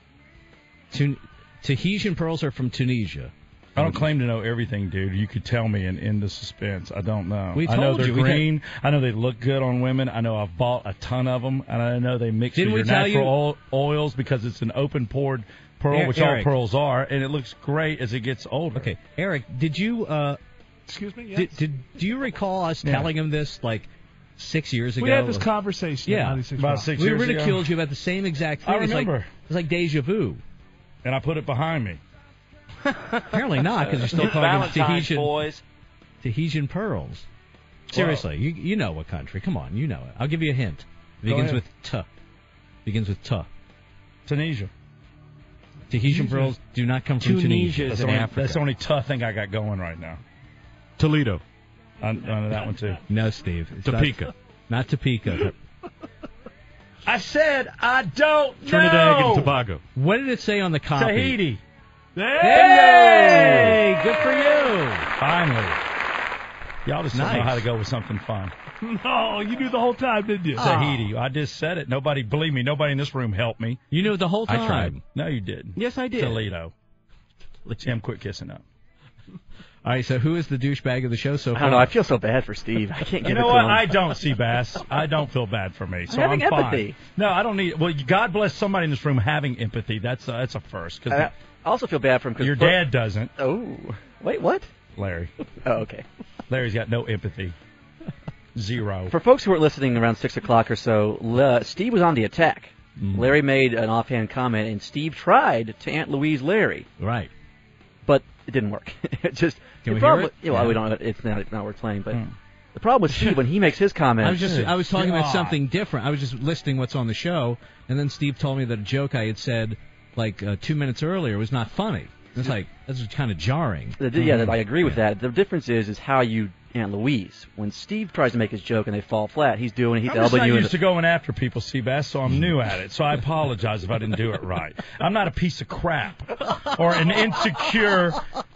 Tun- Tahitian pearls are from Tunisia. I don't claim to know everything, dude. You could tell me and end the suspense. I don't know. We told I know they're you. We had- green. I know they look good on women. I know I've bought a ton of them, and I know they mix Didn't with your natural you- oils because it's an open pored pearl, Er- which Eric. all pearls are, and it looks great as it gets older. Okay, Eric, did you uh, Excuse me. Yes. did, did do you recall us Yeah. telling him this like six years ago? we had this conversation. Yeah. About six we years ago. ridiculed you about the same exact thing. I It's like- remember. It's like deja vu. And I put it behind me. Apparently not, because you're still calling them Tahitian boys. Tahitian pearls. Seriously, you you know what country? Come on, you know it. I'll give you a hint. It begins with T. Begins with T. Tunisia. Tahitian pearls do not come from Tunisia Tunisia. is That's in the, only, Africa. that's the only tough thing I got going right now. Toledo. I, I know that one too. No, Steve. It's not- Topeka. Not Topeka. I said I don't know. Trinidad know. and Tobago. what did it say on the copy? Tahiti. Hey, good for you. Finally. Y'all just don't know how to go with something fun. No, you knew the whole time, didn't you? Ah. Tahiti. I just said it. Nobody, believe me, nobody in this room helped me. You knew the whole time. I tried. No, you didn't. Yes, I did. Toledo. Let Tim, quit kissing up. All right, so who is the douchebag of the show so I far? don't know. I feel so bad for Steve. I can't get You know to what? him. I don't Seabass. I don't feel bad for me, so having I'm fine. empathy. No, I don't need. Well, God bless somebody in this room having empathy. That's a, that's a first because I I also feel bad for him because your dad doesn't. Oh, wait, what? Larry. Oh, okay. Larry's got no empathy. Zero. For folks who are listening around six o'clock or so, Le- Steve was on the attack. Mm. Larry made an offhand comment, and Steve tried to Aunt Louise Larry, Right. But it didn't work. it just Can the we problem hear it? with- yeah, well, Yeah. we don't. It's not, not worth playing, but Hmm. the problem with Steve when he makes his comment, I was just I was talking about something different. I was just listing what's on the show, and then Steve told me that a joke I had said like uh, two minutes earlier was not funny. It's like that's kind of jarring. The, yeah, I mm. agree with that. The difference is is how you Aunt Louise. When Steve tries to make his joke and they fall flat, he's doing he's I'm elbowing you. in used the- to going after people, Seabass, so I'm new at it. So I apologize if I didn't do it right. I'm not a piece of crap or an insecure,